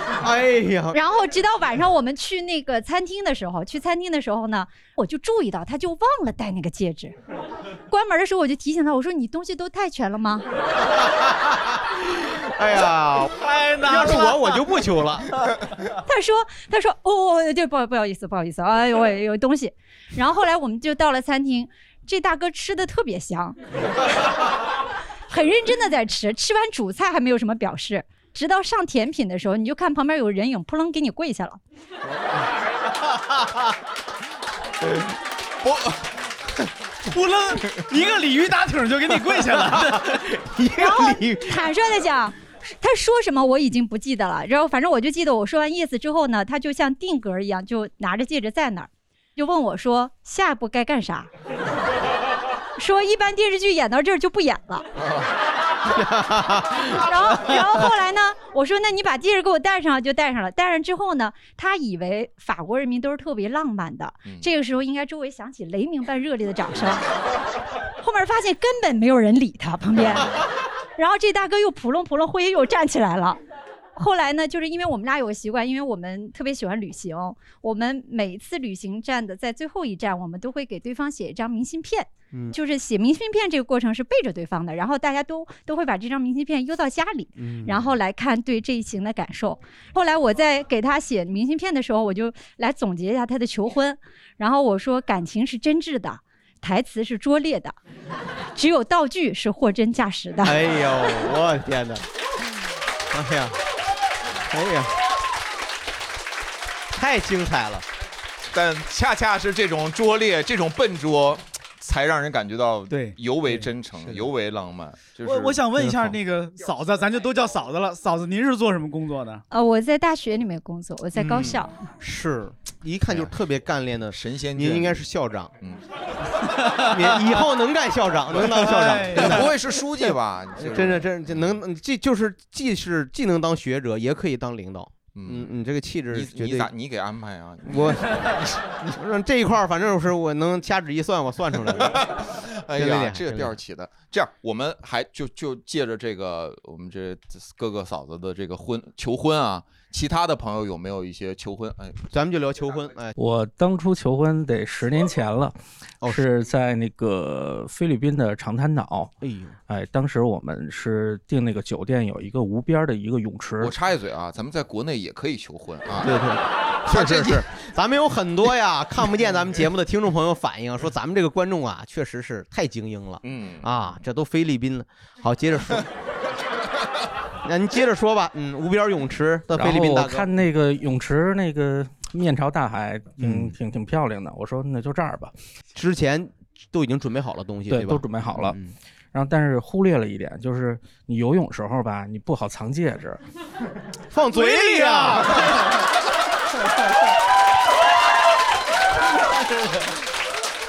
哎呀， 然后直到晚上我们去那个餐厅的时候，去餐厅的时候呢，我就注意到他就忘了戴那个戒指。关门的时候我就提醒他，我说你东西都带全了吗？ 哎呀，哎那要是我我就不求了。 他说他说哦，对，不好不好意思不好意思，哎呦我有东西。然后后来我们就到了餐厅，这大哥吃的特 别香，很认真的在吃，吃完主菜还没有什么表示，直到上甜品的时候，你就看旁边有人影扑棱给你 跪下了。不，扑棱一个鲤鱼打挺就给你跪下 了，一然后个鲤鱼。坦率的讲，他说什么我已经不记得了，然后反正我就记得我说完 yes 之后呢，他就像定格一样，就拿着戒指在那儿，就问我说下一步该干啥，说一般电视剧演到这儿就不演了。 然后，然后后来呢？我说那你把戒指给我戴上，就戴上了。戴上之后呢，他以为法国人民都是特别浪漫的。这个时候应该周围响起雷鸣般热烈的掌声。后面发现根本没有人理他，旁边。然后这大哥又扑棱扑棱灰又站起来了。后来呢，就是因为我们俩有个习惯，因为我们特别喜欢旅行，我们每次旅行站的在最后一站，我们都会给对方写一张明信片。嗯就是写明信片这个过程是背着对方的，然后大家都都会把这张明信片邮到家里，嗯然后来看对这一行的感受。后来我在给他写明信片的时候，我就来总结一下他的求婚，然后我说感情是真挚的，台词是拙劣的，只有道具是货真价实的。哎呦，我的天哪！哎呀，哎呀，太精彩了。但恰恰是这种拙劣、这种笨拙，才让人感觉到对尤为真诚、尤为浪漫。就是我我想问一下，那个嫂子，咱就都叫嫂子了。嫂子，您是做什么工作的？呃，我在大学里面工作，我在高校。是一看就是特别干练的神仙您应该是校长， 嗯，你以后能干校长，能当校长哎，真的哎不会是书记吧就是真的，真的能，这就是既是既能当学者，也可以当领导。嗯，你这个气质你绝你对咋你给安排啊？我， 让这一块儿，反正是我能掐指一算，我算出来了。 哎真的厉呀害，这个真调的厉儿害起的。这样，我们还就就借着这个我们这哥哥嫂子的这个婚求婚啊，其他的朋友有没有一些求婚？哎，咱们就聊求婚。哎，我当初求婚得十年前了，哦是在那个菲律宾的长滩岛。哎呦，哎，当时我们是订那个酒店，有一个无边儿的一个泳池。我插一嘴啊，咱们在国内也可以求婚 啊。对对，是是是，咱们有很多呀看不见咱们节目的听众朋友反映说，咱们这个观众啊，确实是太精英了，嗯啊，这都菲律宾了。好，接 着说，那您接着说吧，嗯，无边泳池的菲然律后宾我大哥，看那个泳池那个面朝大海，挺挺挺漂亮的。我说那就这儿吧，嗯之前都已经准备好了东西，对，吧？嗯都准备好了。然后但是忽略了一点，就是你游泳时候吧，你不好藏戒指。放嘴里啊 呀、